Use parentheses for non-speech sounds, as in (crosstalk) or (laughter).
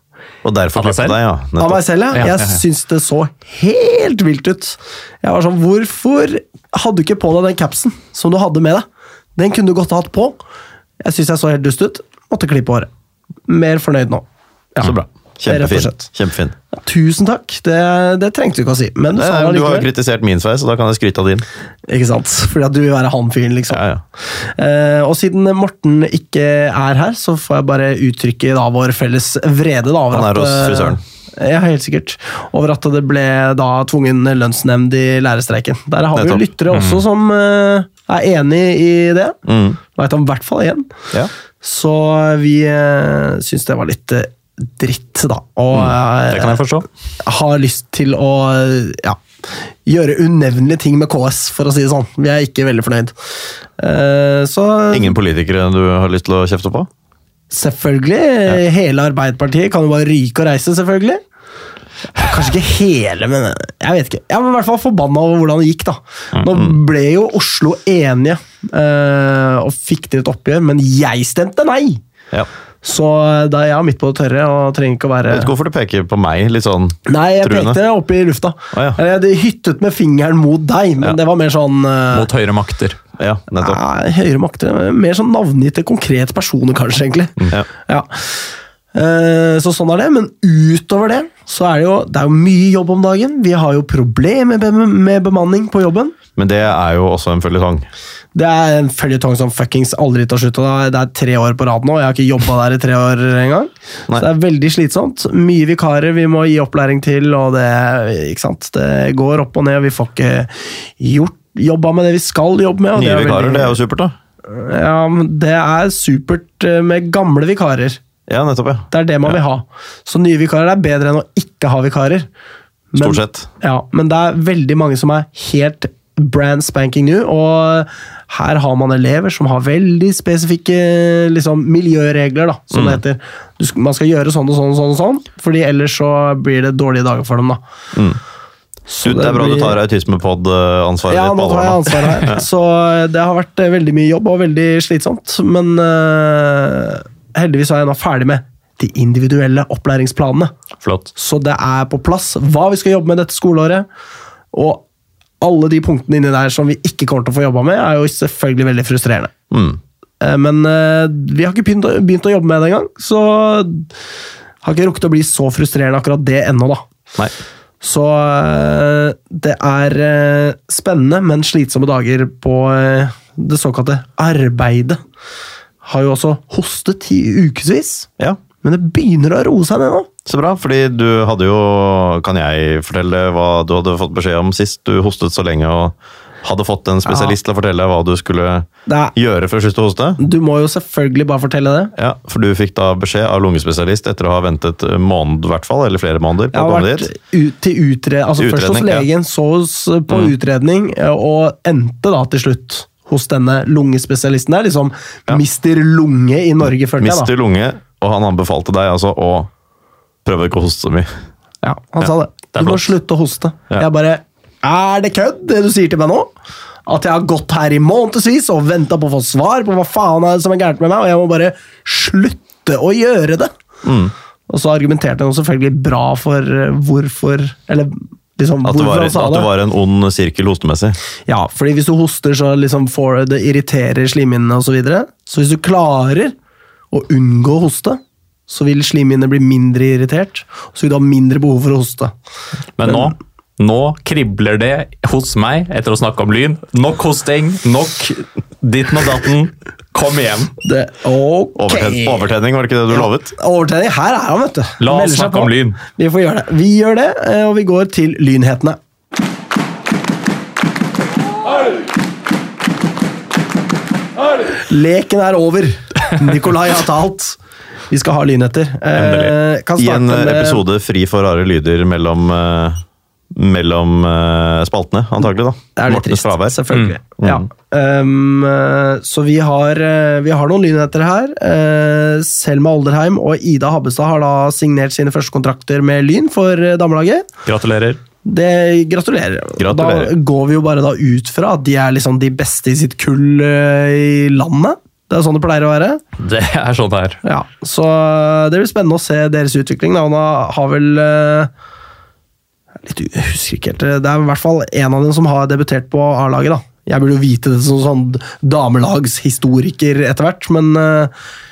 Og derfor klippet selv? deg, ja. Av meg selv, ja. Ja, ja, ja. Jeg syns det så helt vilt ut. Jeg var sånn, Hvorfor hadde du ikke på deg den capsen som du hadde med deg? Den kunne du godt hatt på. Jeg syns jeg så helt dust ut. Måtte klippe håret. Mer fornøyd nå. Ja. Så bra. Kjempefin. Kjempefin. Tusen takk. Det, det trengte du ikke å si. Men du sa Eh, det Du har jo kritisert min sveis, så da kan jeg skryte av din. Ikke sant? Fordi at du vil være han fyren, liksom. Ja, ja. Eh, og siden Morten ikke er her, så får jeg bare uttrykke da vår felles vrede. Da, over Han er hos eh, frisøren. Ja, helt sikkert. Over at det ble da tvungen lønnsnemnd i lærerstreiken. Der har vi jo lyttere også som eh, er enig i det. Mm. Veit om i hvert fall én. Ja. Så vi eh, syns det var litt eh, dritt, da. Og Mm. eh, Det kan jeg forstå. har lyst til å eh, ja, gjøre unevnelige ting med KS, for å si det sånn. Vi er ikke veldig fornøyd. Eh, så Ingen politikere du har lyst til å kjefte på? selvfølgelig, hele Arbeiderpartiet kan jo bare ryke og reise, selvfølgelig. Kanskje ikke hele, men jeg vet ikke. Jeg var i hvert fall forbanna over hvordan det gikk. da. Nå ble jo Oslo enige eh, og fikk til et oppgjør, men jeg stemte nei! Ja. Så da er jeg midt på det tørre og trenger ikke å være vet ikke hvorfor du peker på meg litt sånn Nei, jeg truende. pekte opp i lufta. Ah, ja. Jeg hyttet med fingeren mot deg, men Ja. det var mer sånn uh... Mot høyre makter. Ja, nettopp. Nei, høyre makter. Mer sånn navngitte, konkrete personer, kanskje, egentlig. Ja. Ja. Eh, Så sånn er det, men utover det så er det jo det er jo mye jobb om dagen. Vi har jo problemer med, bemanning på jobben. Men det er jo også en føljetong. Det er en føljetong som fuckings aldri tar slutt. Det er- tre år på rad nå, og jeg har ikke jobba der i tre år engang. Så det er veldig slitsomt. Mye vikarer vi må gi opplæring til, og det, ikke sant? det går opp og ned. Vi får ikke gjort jobba med det vi skal jobbe med. Nye det er vikarer, veldig- det er jo supert, da. Ja, men Det er supert eh, med gamle vikarer. Ja, nettopp, ja. Det er det man vil ha. Så nye vikarer er bedre enn å ikke ha vikarer. Men- Stort sett. Ja, men det er veldig mange som er helt brand spanking new, og her har man elever som har veldig spesifikke liksom, miljøregler, da, som det heter. Du, man skal gjøre sånn og sånn og sånn, og sånn, fordi ellers så blir det dårlige dager for dem. da. Så Du, det er bra blir- du tar autismepod-ansvaret ja, ditt nå tar jeg ansvaret her. (laughs) Så det har vært eh, veldig mye jobb og veldig slitsomt. Men eh, heldigvis er jeg nå ferdig med de individuelle opplæringsplanene. Flott. Så det er på plass hva vi skal jobbe med dette skoleåret. Og alle de punktene inni der som vi ikke kommer til å få jobba med, er jo selvfølgelig veldig frustrerende. Mm. Eh, Men eh, vi har ikke begynt å, begynt å jobbe med det engang, så har ikke rukket å bli så frustrerende akkurat det ennå, da. Nei. Så øh, det er spennende, men slitsomme dager på det såkalte arbeidet. Har jo også hostet i ukevis, Ja, men det begynner å roe seg ned nå. så bra. Fordi du hadde jo Kan jeg fortelle hva du hadde fått beskjed om sist? Du hostet så lenge og hadde fått en spesialist til å fortelle hva du skulle er, gjøre for å slutte å hoste. du må jo selvfølgelig bare fortelle det. Ja, For du fikk da beskjed av lungespesialist etter å ha ventet en måned, hvert fall, eller flere måneder. på Jeg har vært ut, til utre, altså først hos legen, ja. så på Mm. utredning, og endte da til slutt hos denne lungespesialisten. Det er liksom Ja. Mister Lunge i Norge, følte jeg. da. Mister lunge, og han anbefalte deg altså å prøve ikke å hoste så mye. Ja, han Ja, sa det. det Du må slutte å hoste. Ja. Jeg bare Er det kødd, det du sier til meg nå? At jeg har gått her i månedsvis og venta på å få svar på hva faen er det som er gærent med meg, og jeg må bare slutte å gjøre det? Mm. Og så argumenterte han selvfølgelig bra for eh, hvorfor Eller liksom At det var, at det. det var en ond sirkel hostemessig. Ja, fordi hvis du hoster, så liksom får det irriterer slimhinnene osv. Så, videre. så hvis du klarer å unngå å hoste, så vil slimhinnene bli mindre irritert, og så vil du ha mindre behov for å hoste. Men nå, nå kribler det hos meg etter å snakke om lyn. Nok hosting, nok ditten og datten. Kom igjen. Det, ok. Overten overtenning, var det ikke det du lovet? Overtenning. Her er han, vet du. La oss snakke om lyn. Vi får gjøre det. Vi gjør det, eh, og vi går til lynhetene. Leken er over. Nikolai har talt. Vi skal ha lynheter. Eh, kan I en episode fri for rare lyder mellom, eh, mellom eh, spaltene, antagelig. da. Det er litt Mortens trist, fravær. selvfølgelig. Mm. Ja. Um, så vi har, eh, vi har noen lynheter her. Eh, Selma Olderheim og Ida Habbestad har da signert sine første kontrakter med Lyn for damelaget. Gratulerer. Det gratulerer. Gratulerer. Da går vi jo bare da ut fra at de er liksom de beste i sitt kull i landet. Det er sånn det pleier å være. Det er sånn det er. Ja, Så det blir spennende å se deres utvikling. Da. Hun har vel litt, Jeg husker ikke helt. Det er i hvert fall en av dem som har debutert på A-laget. da. Jeg burde jo vite det som sånn damelagshistoriker etter hvert, men uh,